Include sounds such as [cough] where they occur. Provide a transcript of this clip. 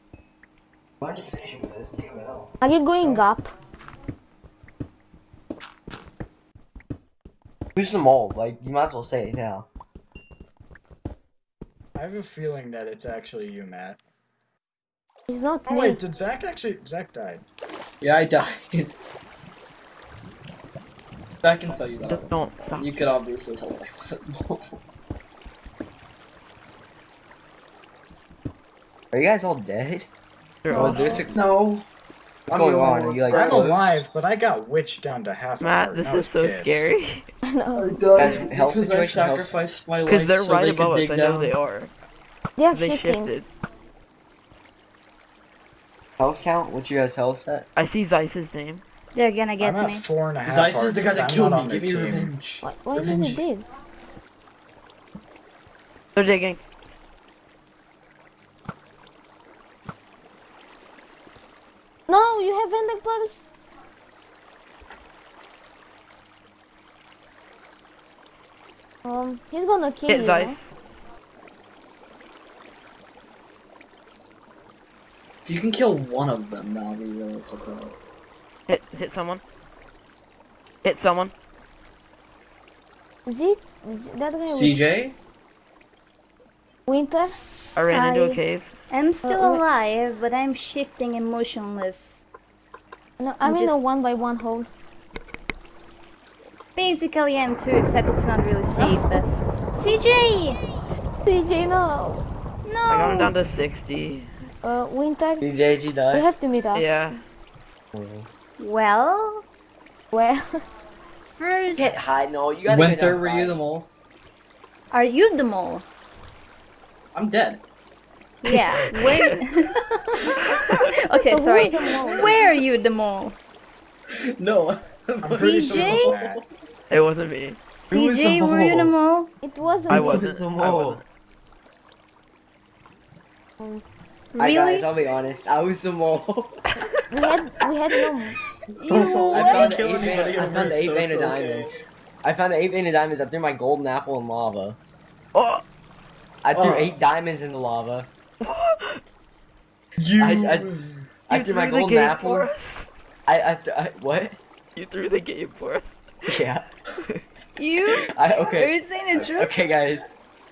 Are you going up? Who's the mole? Like, you might as well say it now. I have a feeling that it's actually you, Matt. He's not Oh me. wait, did Zach actually? Zach died. Yeah, I died. [laughs] I can tell you that. Don't- Don't stop. You could obviously tell I wasn't mobile. Are you guys all dead? They're all- there's a- No. What's going on? Are you like I'm close? alive, but I got witched down to half. Matt, this is so pissed. scary. [laughs] I know. Guys, died health because I sacrificed my life Because they're so right they above us. dig I know down. they are. They are They shifting. shifted. Health count? What's your guys' health set? I see Zeiss's name. They're gonna get I'm me. at four and a half Zeiss is hearts, the guy but that I'm killed not me. on Give me their team. revenge. Why, why did you Revenge. dig? They're digging. No, you have ender pearls. Um, he's gonna kill Hit you. Zeiss. If you can kill one of them, that'll be really surprised. Hit hit someone. Hit someone. no? Is it is that guy CJ? Winter? I ran into a cave. I'm still Uh, alive, but I'm shifting and motionless. No, I'm in a one by one hole. Basically, I'm too, except it's not really safe. [laughs] but- CJ! CJ, no. No! I got him down to 60. Uh, Winter, DJ, did you we have to meet up. Yeah. Well, Well, [laughs] first, Get high, no, you gotta Winter, get were you the mole? are you the mole? I'm dead. Yeah, where? [laughs] okay, So sorry. Where are you the mole? [laughs] No. I'm pretty sure it CJ? was Matt. It wasn't me. Who is the CJ, were you the mole? it wasn't I me. wasn't. the I mole? Wasn't. Hi guys, Really? I'll be honest. I was the mole. We had we had no. [laughs] You I found the eight anybody vein, I found the eight so vein of it's okay. diamonds. I found the eight vein of diamonds. I threw my golden apple in lava. Oh! I threw Oh. eight diamonds in the lava. You. I, I, I you threw threw my the golden game apple. for us. I, I, th- I, what? You threw the game for us. Yeah. You? [laughs] I okay. Are you saying the truth? Okay, guys.